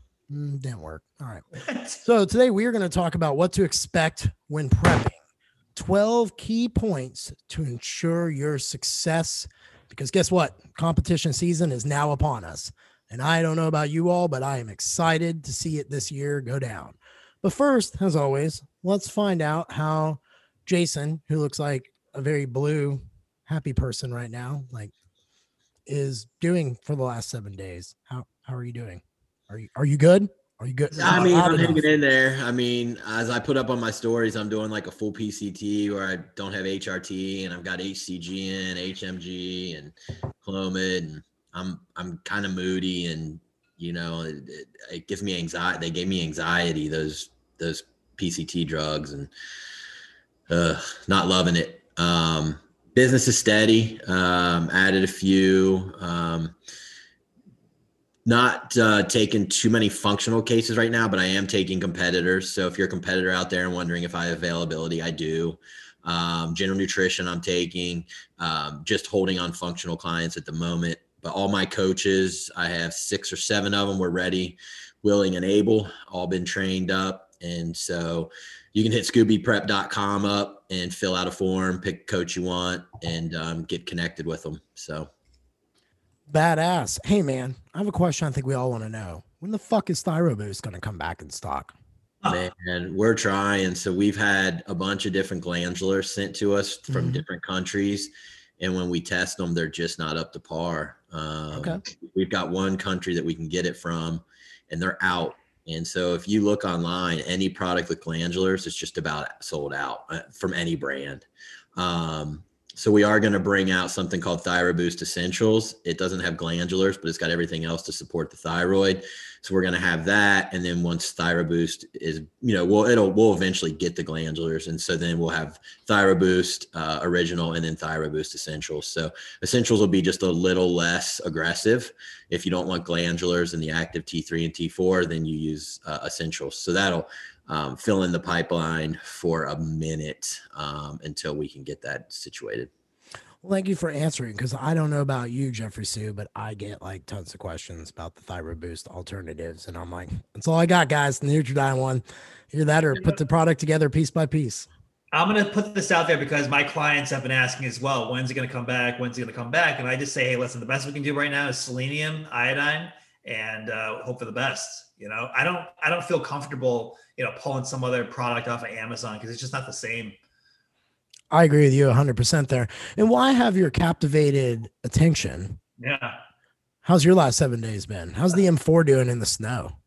Mm, didn't work. All right. So today we are going to talk about what to expect when prepping. 12 key points to ensure your success. Because guess what? Competition season is now upon us. And I don't know about you all, but I am excited to see it this year go down. But first, as always, let's find out how Jason, who looks like a very blue, happy person right now, like is doing for the last seven days. How how are you doing? Are you are you good? Are you good? I mean, I'm hanging in there. I mean, as I put up on my stories, I'm doing like a full PCT where I don't have HRT and I've got HCG and HMG and Clomid and I'm I'm kind of moody and you know it, it, it, gives me anxiety. They gave me anxiety those those PCT drugs and uh, not loving it. Um, business is steady. Um, added a few. Um, not uh, taking too many functional cases right now, but I am taking competitors. So if you're a competitor out there and wondering if I have availability, I do. Um, general nutrition, I'm taking. Um, just holding on functional clients at the moment. But all my coaches, I have six or seven of them, were ready, willing, and able. All been trained up, and so you can hit scoobyprep.com up and fill out a form, pick a coach you want, and um, get connected with them. So badass. Hey man, I have a question. I think we all want to know. When the fuck is ThyroBoost going to come back in stock? Man, we're trying. So we've had a bunch of different glandulars sent to us from mm-hmm. different countries, and when we test them, they're just not up to par. Um, okay. We've got one country that we can get it from, and they're out and so if you look online, any product with glandulars is just about sold out uh, from any brand. Um, so we are going to bring out something called ThyroBoost Essentials. It doesn't have glandulars, but it's got everything else to support the thyroid. So we're going to have that, and then once ThyroBoost is, you know, we'll it'll we'll eventually get the glandulars, and so then we'll have ThyroBoost uh, Original and then ThyroBoost Essentials. So Essentials will be just a little less aggressive. If you don't want glandulars and the active T3 and T4, then you use uh, Essentials. So that'll um, fill in the pipeline for a minute um, until we can get that situated. Well, thank you for answering because I don't know about you, Jeffrey Su, but I get like tons of questions about the thyroid boost alternatives. And I'm like, that's all I got, guys. The Nutridyne one. Either that or put the product together piece by piece. I'm going to put this out there because my clients have been asking as well, when's it going to come back? When's it going to come back? And I just say, hey, listen, the best we can do right now is selenium, iodine, and uh, hope for the best. You know, I don't, I don't feel comfortable, you know, pulling some other product off of Amazon because it's just not the same. I agree with you 100% there. And why have your captivated attention? Yeah. How's your last seven days been? How's the uh, M4 doing in the snow?